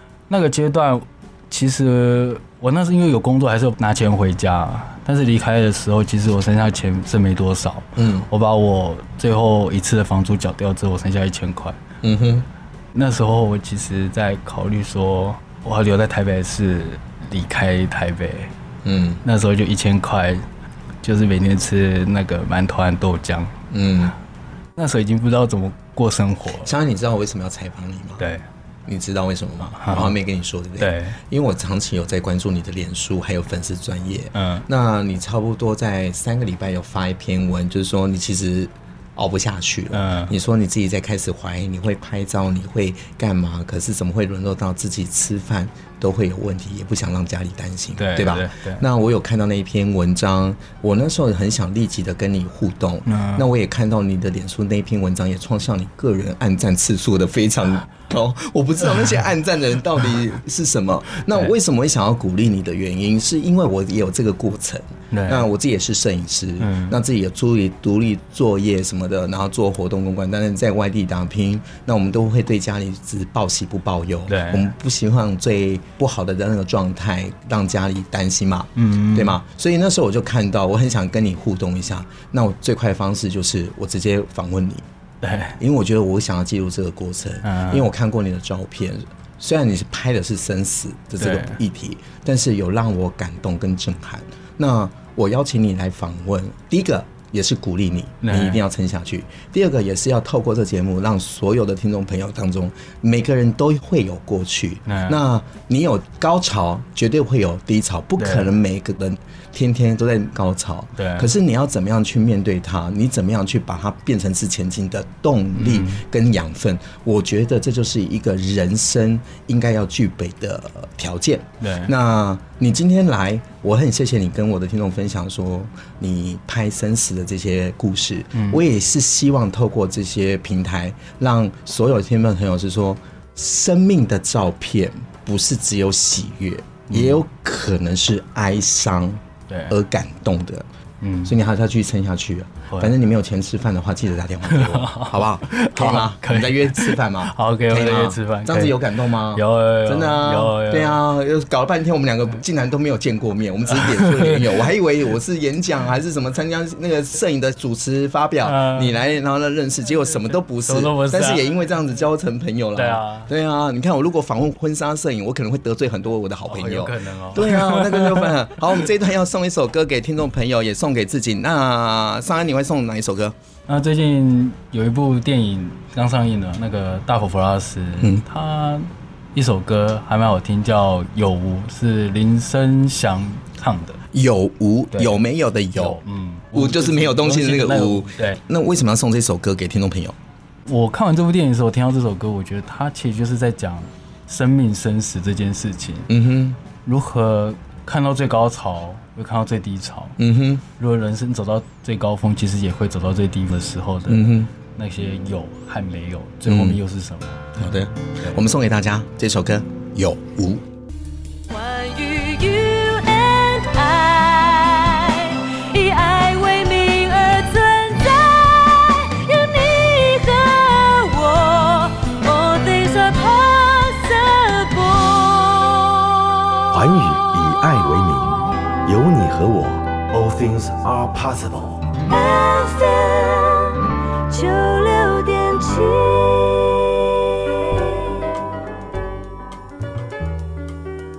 那个阶段，其实我那是因为有工作，还是有拿钱回家。啊但是离开的时候，其实我身上钱剩没多少。嗯我把我最后一次的房租缴掉之后，我剩下一千块。嗯哼，那时候我其实在考虑说，我要留在台北是离开台北。嗯那时候就一千块，就是每天吃那个馒头和豆浆。嗯，那时候已经不知道怎么过生活了。小安，你知道我为什么要采访你吗？，对你知道为什么吗？我还没跟你说，对不对？对，因为我长期有在关注你的脸书，还有粉丝专业。嗯那你差不多在三个礼拜有发一篇文，就是说你其实熬不下去了。嗯你说你自己在开始怀疑你会拍照，你会干嘛？可是怎么会沦落到自己吃饭都会有问题，也不想让家里担心，对吧对对那我有看到那一篇文章，我那时候很想立即的跟你互动。嗯那我也看到你的脸书那一篇文章，也创下你个人暗赞次数的非常 高。我不知道那些暗赞的人到底是什么。那我为什么会想要鼓励你的原因，是因为我也有这个过程。对那我自己也是摄影师，嗯那自己也处理独立作业什么的，然后做活动公关，但是在外地打拼，那我们都会对家里只报喜不报忧，对我们不希望最不好的那个状态让家里担心嘛，嗯对吗？所以那时候我就看到，我很想跟你互动一下，那我最快的方式就是我直接访问你，对因为我觉得我想要记录这个过程，嗯因为我看过你的照片，虽然你是拍的是生死的这个对议题，但是有让我感动跟震撼。那我邀请你来访问，第一个也是鼓励你，对你一定要撑下去；第二个也是要透过这节目，让所有的听众朋友当中，每个人都会有过去。嗯那你有高潮，绝对会有低潮，不对可能每个人天天都在高潮。对可是你要怎么样去面对它？你怎么样去把它变成是前进的动力跟养分？我觉得这就是一个人生应该要具备的呃条件。对那你今天来，我很谢谢你跟我的听众分享说你拍生死的这些故事。嗯我也是希望透过这些平台，让所有听众朋友是说，生命的照片不是只有喜悦，也有可能是哀伤。嗯对，而感动的。嗯所以你还是要继续撑下去啊！会反正你没有钱吃饭的话，记得打电话给 我，好不好？可以吗？可以你在约吃饭吗？好可以吗我在约吃饭这样可子以有感动吗？有有有真的啊有有对啊，又搞了半天，我们两个竟然都没有见过面，我们只是点出脸友，我还以为我是演讲还是什么参加那个摄影的主持发表，嗯你来然后呢认识，结果什么都不是什么都不，是啊但是也因为这样子交成朋友了。对啊对啊，你看我如果访问婚纱摄影，我可能会得罪很多我的好朋哦友，有可能哦对啊，那个就分。好，我们这一段要送一首歌给听众朋友，也送给自己。那上安你会送哪一首歌？那最近有一部电影刚上映了，那个《大佛普拉斯》，嗯，它一首歌还蛮好听，叫《有无》，是林声祥唱的。有无对有没有的有，嗯，无就是没有东西的那个无。对，那为什么要送这首歌给听众朋友？我看完这部电影的时候，听到这首歌，我觉得它其实就是在讲生命生死这件事情，嗯哼，如何看到最高潮，又看到最低潮。嗯哼，如果人生走到最高峰，其实也会走到最低的时候的嗯那些有和没有，最后面又是什么？哼，好的，我们送给大家这首歌《有无》。关于 you and I，以爱为名而存在，有你和我，All things are possible。环宇以爱为名，有你和我，All things are possible。 FM 九六点七。